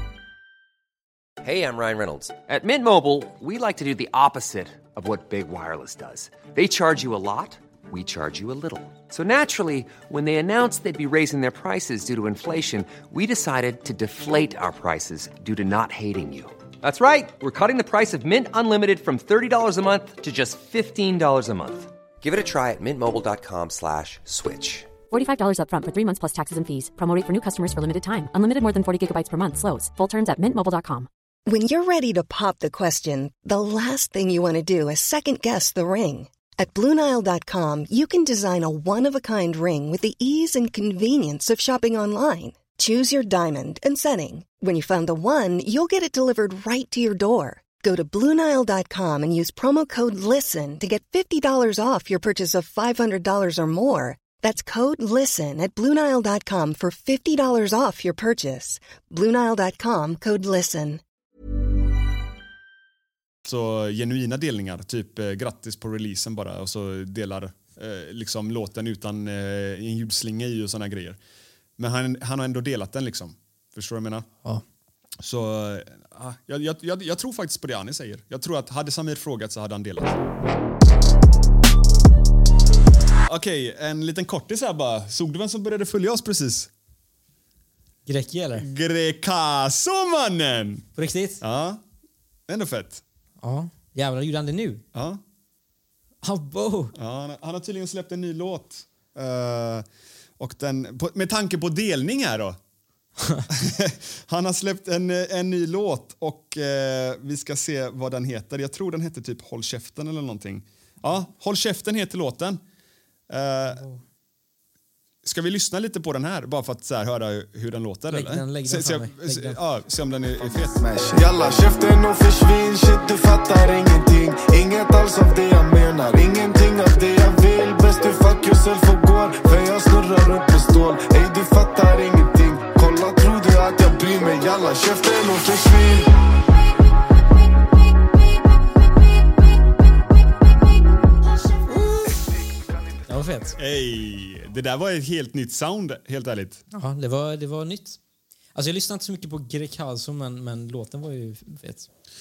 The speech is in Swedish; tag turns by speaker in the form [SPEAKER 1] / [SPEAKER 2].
[SPEAKER 1] Hey, I'm Ryan Reynolds. At Mint Mobile, we like to do the opposite of what Big Wireless does. They charge you a lot, we charge you a little. So naturally, when they announced they'd be raising their prices due to inflation, we decided to deflate our prices due to not hating you. That's right. We're cutting the price of Mint Unlimited from $30 a month to just $15 a month. Give it a try at mintmobile.com slash switch.
[SPEAKER 2] $45 upfront for three months plus taxes and fees. Promo rate for new customers for limited time. Unlimited more than 40 gigabytes per month. Slows. Full terms at mintmobile.com.
[SPEAKER 3] When you're ready to pop the question, the last thing you want to do is second guess the ring. At Bluenile.com, you can design a one of a kind ring with the ease and convenience of shopping online. Choose your diamond and setting. When you find the one, you'll get it delivered right to your door. Go to BlueNile.com and use promo code LISTEN to get $50 off your purchase of $500 or more. That's code LISTEN at BlueNile.com for $50 off your purchase. BlueNile.com code LISTEN.
[SPEAKER 4] Så genuina delningar, typ eh, grattis på releasen bara och så delar eh, liksom låten utan eh, en ljudslinga i och såna grejer. Men han, han har ändå delat den liksom. Förstår du vad jag menar?
[SPEAKER 5] Ja.
[SPEAKER 4] Så ah, jag, jag, jag, jag tror faktiskt på det Annie säger. Jag tror att hade Samir frågat så hade han delat. Okej, en liten kortis här bara. Såg du vem som började följa oss precis?
[SPEAKER 5] Grekki eller?
[SPEAKER 4] Grekaso mannen!
[SPEAKER 5] På riktigt?
[SPEAKER 4] Ja, ändå fett.
[SPEAKER 5] Ja. Jävlar, gjorde han det nu?
[SPEAKER 4] Ja.
[SPEAKER 5] Abo!
[SPEAKER 4] Ja, han, har- han har tydligen släppt en ny låt. Eh, och den, med tanke på delning här då. han har släppt en, en ny låt och eh, vi ska se vad den heter. Jag tror den heter typ Håll käften eller någonting. Ja, Håll käften heter låten. Eh, Ska vi lyssna lite på den här bara för att så här, höra hur den låter?
[SPEAKER 5] Lägg den- lägg den
[SPEAKER 4] se, se,
[SPEAKER 5] fram mig. Lägg
[SPEAKER 4] se,
[SPEAKER 5] den.
[SPEAKER 4] ja, se om den är, är fet.
[SPEAKER 6] Jalla käften och försvinn, shit du fattar ingenting Inget alls av det jag menar, ingenting av det
[SPEAKER 4] där var ett helt nytt sound, helt ärligt.
[SPEAKER 5] Ja, det var, det var nytt. Alltså jag lyssnade inte så mycket på Grekazo men, men låten var ju fet.